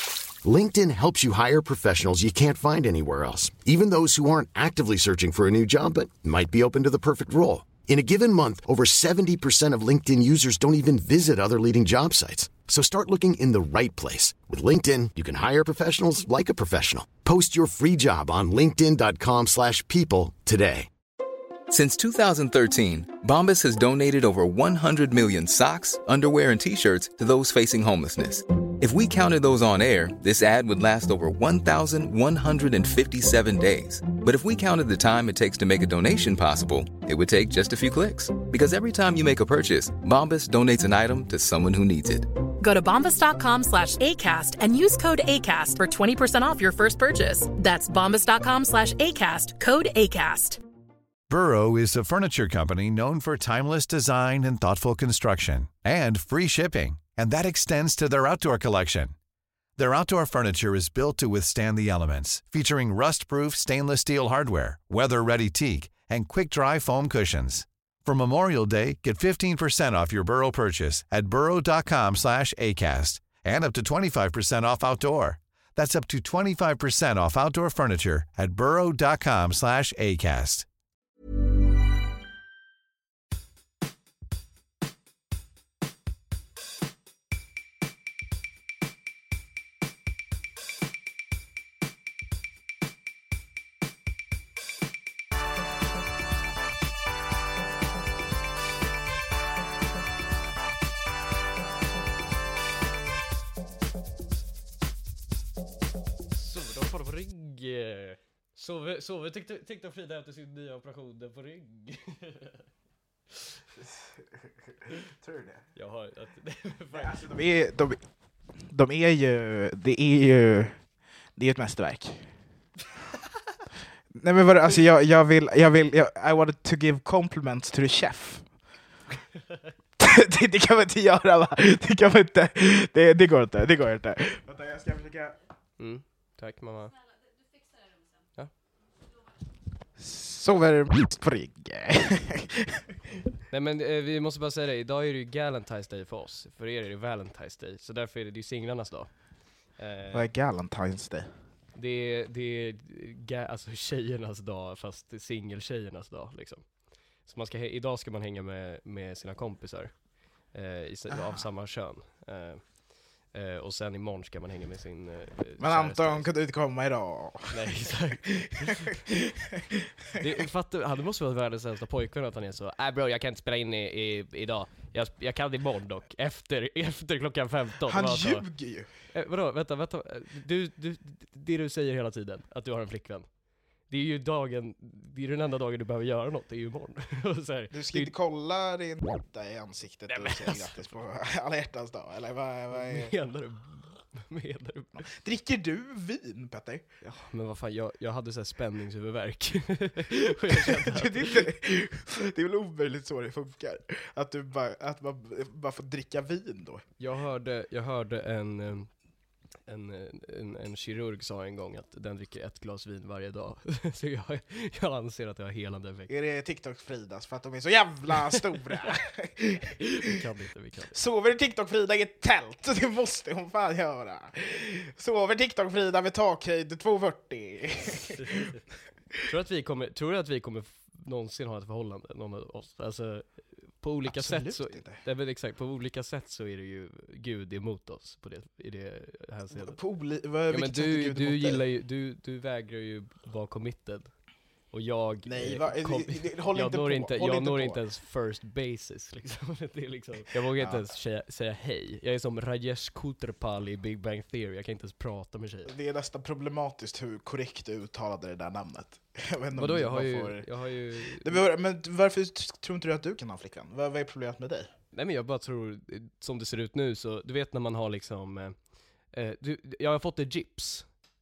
LinkedIn helps you hire professionals you can't find anywhere else, even those who aren't actively searching for a new job but might be open to the perfect role. In a given month, over 70% of LinkedIn users don't even visit other leading job sites. So start looking in the right place. With LinkedIn, you can hire professionals like a professional. Post your free job on linkedin.com slash people today. Since 2013, Bombas has donated over 100 million socks, underwear, and T-shirts to those facing homelessness. If we counted those on air, this ad would last over 1,157 days. But if we counted the time it takes to make a donation possible, it would take just a few clicks. Because every time you make a purchase, Bombas donates an item to someone who needs it. Go to bombas.com slash ACAST and use code ACAST for 20% off your first purchase. That's bombas.com slash ACAST, code ACAST. Burrow is a furniture company known for timeless design and thoughtful construction and free shipping, and that extends to their outdoor collection. Their outdoor furniture is built to withstand the elements, featuring rust-proof stainless steel hardware, weather-ready teak, and quick-dry foam cushions. For Memorial Day, get 15% off your Burrow purchase at burrow.com slash ACAST and up to 25% off outdoor. That's up to 25% off outdoor furniture at burrow.com slash ACAST. Sove, sove tyckte, tyckte Frida efter sin nya operation på rygg. Tror du det? Jag har... Att, Nej, alltså, de, är, de, de är ju, det är ju, det är ett mästerverk. Nej men vadå, alltså jag, jag vill, jag vill, jag, I wanted to give compliments to the chef. det, det kan man inte göra va? Det kan man inte, det, det går inte, det går inte. Vänta jag ska försöka mm, tack mamma. Sover på rygg. Nej men eh, vi måste bara säga det, idag är det ju Galentine's Day för oss. För er är det Valentine's Day, så därför är det, det är singlarnas dag. Eh, Vad är Galentine's Day? det är, det är ga, alltså tjejernas dag, fast singeltjejernas dag liksom. Så man ska, he- idag ska man hänga med, med sina kompisar eh, i, s- av samma kön. Eh, eh, och sen imorgon ska man hänga med sin eh, Men Anton, kan du inte komma idag? Nej exakt. det, fattar, han måste vara världens sämsta pojkvän att han är så äh bro jag kan inte spela in i, i, idag, jag, jag kan imorgon dock, efter, efter klockan 15. Han ljuger ju! Eh, vadå, vänta, vänta. Du, du, det du säger hela tiden, att du har en flickvän. Det är ju dagen, det är den enda dagen du behöver göra något, det är ju imorgon. Här, Du ska inte kolla din råtta i ansiktet Nej, och säga alltså. grattis på alla hjärtans dag, eller vad, vad är... Menar du? Menar du? Dricker du vin Petter? Ja, men vad fan, jag, jag hade så här spänningshuvudvärk. Att- det, är inte, det är väl omöjligt så det funkar? Att, du bara, att man bara får dricka vin då? Jag hörde, jag hörde en, en, en, en kirurg sa en gång att den dricker ett glas vin varje dag. Så jag, jag anser att det har helande effekt. Är det TikTok-Fridas för att de är så jävla stora? Vi kan inte, vi kan inte. Sover TikTok-Frida i ett tält? Det måste hon fan göra! Sover TikTok-Frida med takhöjd 240? Tror du att vi kommer, tror att vi kommer någonsin ha ett förhållande, någon av oss? Alltså, på olika sätt så, Absolut inte. nej, men exakt, på olika sätt så är det ju Gud emot oss på det, i det hänseendet. På oli- vad, Ja, men du, du gillar ju, du, du vägrar ju vara committed. Och jag, Nej, eh, va, kom- håll jag inte når på, inte, håll jag inte når på. inte ens first basis liksom. Det är liksom jag vågar inte Ja. ens säga, säga hej. Jag är som Rajesh Kuterpal i Big Bang Theory, jag kan inte ens prata med tjejer. Det är nästan problematiskt hur korrekt du uttalade det där namnet. Jag vet inte om Vadå, du jag har bara ju, får- jag har ju... Men varför tror inte du att du kan ha flickvän? Vad, vad är problemet med dig? Nej men jag bara tror, eh, som det ser ut nu så, du vet när man har liksom, eh, eh, du, jag har fått ett gips.